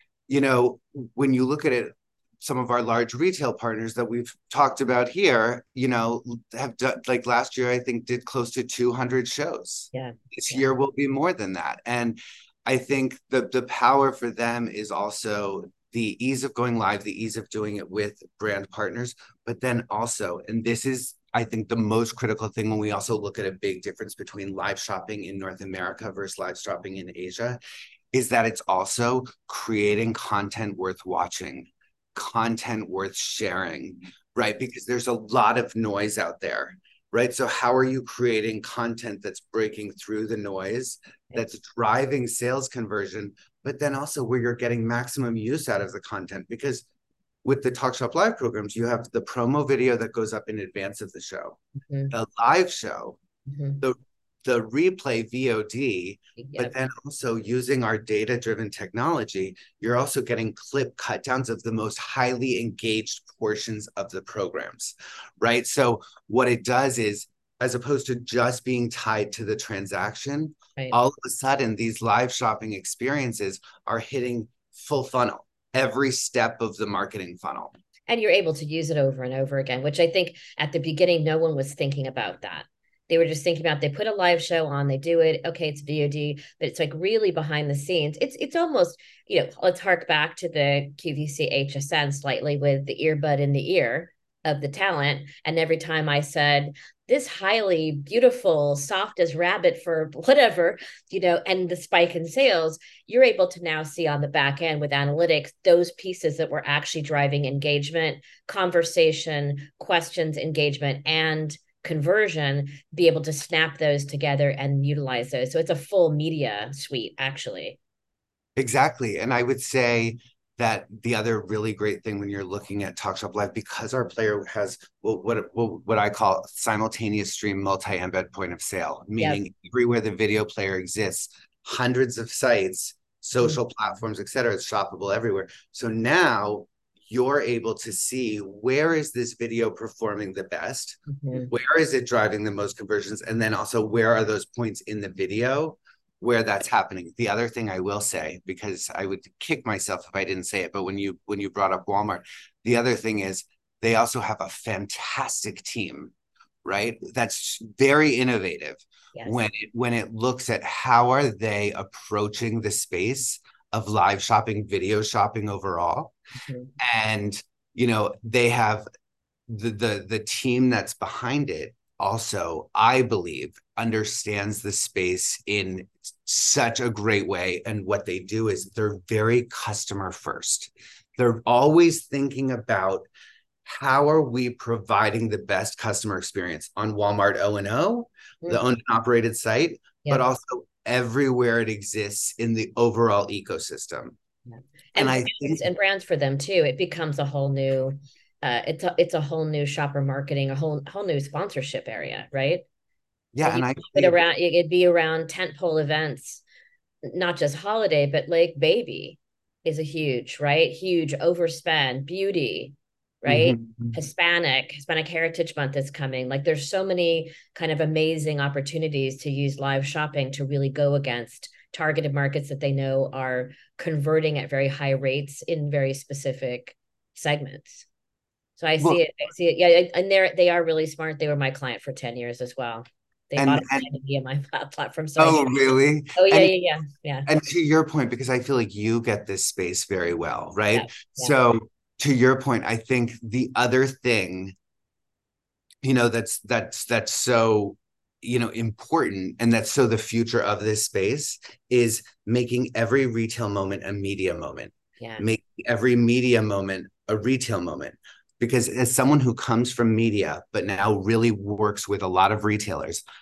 you know when you look at it some of our large retail partners that we've talked about here, you know, have done like last year, I think did close to 200 shows. Yeah. This yeah. year will be more than that. And I think the the power for them is also the ease of going live, the ease of doing it with brand partners, but then also, and this is I think the most critical thing when we also look at a big difference between live shopping in North America versus live shopping in Asia, is that it's also creating content worth watching, content worth sharing, right? Because there's a lot of noise out there right? So, how are you creating content that's breaking through the noise, that's driving sales conversion, but then also where you're getting maximum use out of the content? Because with the Talk Shop Live programs, you have the promo video that goes up in advance of the show, mm-hmm. the live show, mm-hmm. the the replay VOD, yep. but then also using our data driven technology, you're also getting clip cut downs of the most highly engaged portions of the programs, right? So, what it does is, as opposed to just being tied to the transaction, right. all of a sudden, these live shopping experiences are hitting full funnel, every step of the marketing funnel. And you're able to use it over and over again, which I think at the beginning, no one was thinking about that they were just thinking about they put a live show on they do it okay it's vod but it's like really behind the scenes it's it's almost you know let's hark back to the qvc hsn slightly with the earbud in the ear of the talent and every time i said this highly beautiful soft as rabbit for whatever you know and the spike in sales you're able to now see on the back end with analytics those pieces that were actually driving engagement conversation questions engagement and conversion be able to snap those together and utilize those. So it's a full media suite actually. Exactly. And i would say that the other really great thing when you're looking at talkshop live because our player has what what, what i call simultaneous stream multi-embed point of sale meaning yep. everywhere the video player exists hundreds of sites social mm-hmm. platforms et cetera it's shoppable everywhere so now you're able to see where is this video performing the best mm-hmm. where is it driving the most conversions and then also where are those points in the video where that's happening the other thing i will say because i would kick myself if i didn't say it but when you when you brought up walmart the other thing is they also have a fantastic team right that's very innovative yes. when it when it looks at how are they approaching the space of live shopping video shopping overall mm-hmm. and you know they have the the the team that's behind it also i believe understands the space in such a great way and what they do is they're very customer first they're always thinking about how are we providing the best customer experience on walmart o&o mm-hmm. the owned and operated site yeah. but also everywhere it exists in the overall ecosystem yeah and, and I think and brands for them too. It becomes a whole new uh it's a it's a whole new shopper marketing, a whole whole new sponsorship area, right? Yeah, so and I it around it'd be around tentpole events, not just holiday, but like baby is a huge, right? Huge overspend, beauty, right? Mm-hmm, mm-hmm. Hispanic, Hispanic Heritage Month is coming. Like there's so many kind of amazing opportunities to use live shopping to really go against targeted markets that they know are converting at very high rates in very specific segments. So I see it. I see it. Yeah, and they're they are really smart. They were my client for ten years as well. They and, bought and, via my platform. So oh, really? Oh, yeah, and, yeah, yeah, yeah. And to your point, because I feel like you get this space very well, right? Yeah, yeah. So to your point, I think the other thing, you know, that's that's that's so you know important and that's so the future of this space is making every retail moment a media moment yeah make every media moment a retail moment because as someone who comes from media but now really works with a lot of retailers